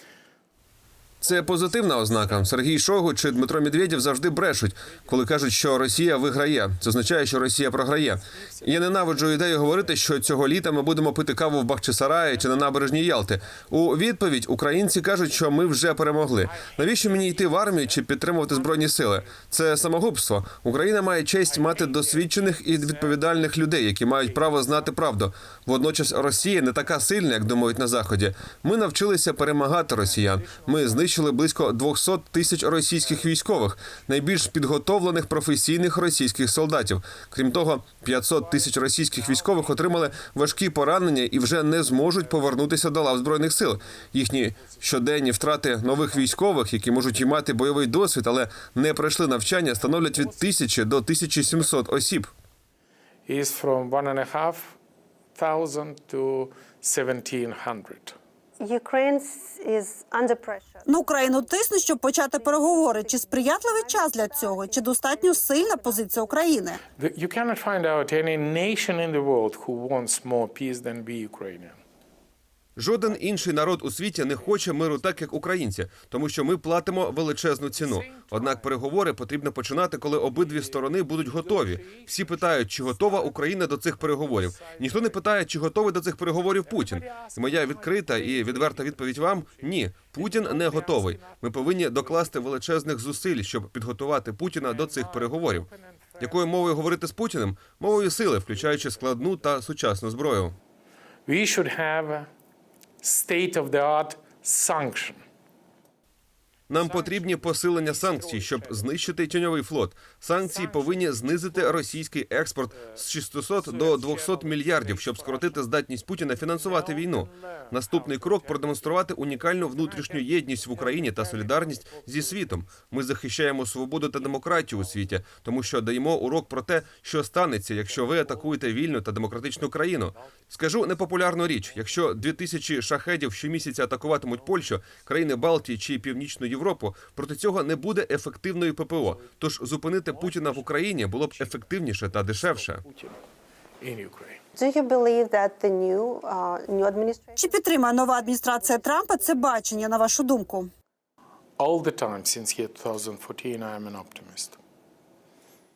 Це позитивна ознака. Сергій Шойгу чи Дмитро Медведєв завжди брешуть, коли кажуть, що Росія виграє. Це означає, що Росія програє. Я ненавиджу ідею говорити, що цього літа ми будемо пити каву в Бахчисараї чи на набережній Ялти. У відповідь українці кажуть, що ми вже перемогли. Навіщо мені йти в армію чи підтримувати збройні сили? Це самогубство. Україна має честь мати досвідчених і відповідальних людей, які мають право знати правду. Водночас Росія не така сильна, як думають на заході. Ми навчилися перемагати росіян. Ми знищили близько 200 тисяч російських військових, найбільш підготовлених професійних російських солдатів. Крім того, 500 тисяч російських військових отримали важкі поранення і вже не зможуть повернутися до лав збройних сил. Їхні щоденні втрати нових військових, які можуть і мати бойовий досвід, але не пройшли навчання, становлять від 1000 до 1700 осіб. Is from thousand to 1700. Ukraine is under pressure. На Україну тисне, щоб почати переговори. Чи сприятливий час для цього? Чи достатньо сильна позиція України? You cannot find out any nation in the world who wants more peace than we Ukrainian. Жоден інший народ у світі не хоче миру так, як українці, тому що ми платимо величезну ціну. Однак переговори потрібно починати, коли обидві сторони будуть готові. Всі питають, чи готова Україна до цих переговорів. Ніхто не питає, чи готовий до цих переговорів Путін. Моя відкрита і відверта відповідь вам ні. Путін не готовий. Ми повинні докласти величезних зусиль, щоб підготувати Путіна до цих переговорів. Якою мовою говорити з Путіним? Мовою сили, включаючи складну та сучасну зброю. state of the art sanction. Нам потрібні посилення санкцій, щоб знищити тіньовий флот. Санкції повинні знизити російський експорт з 600 до 200 мільярдів, щоб скоротити здатність Путіна фінансувати війну. Наступний крок продемонструвати унікальну внутрішню єдність в Україні та солідарність зі світом. Ми захищаємо свободу та демократію у світі, тому що даємо урок про те, що станеться, якщо ви атакуєте вільну та демократичну країну. Скажу непопулярну річ: якщо 2000 шахедів щомісяця атакуватимуть Польщу, країни Балтії чи Північну Європу, проти цього не буде ефективної ППО. Тож зупинити Путіна в Україні було б ефективніше та дешевше. uh, Чи підтримає нова адміністрація Трампа це бачення на вашу думку? All the time since year 2014, I am an optimist.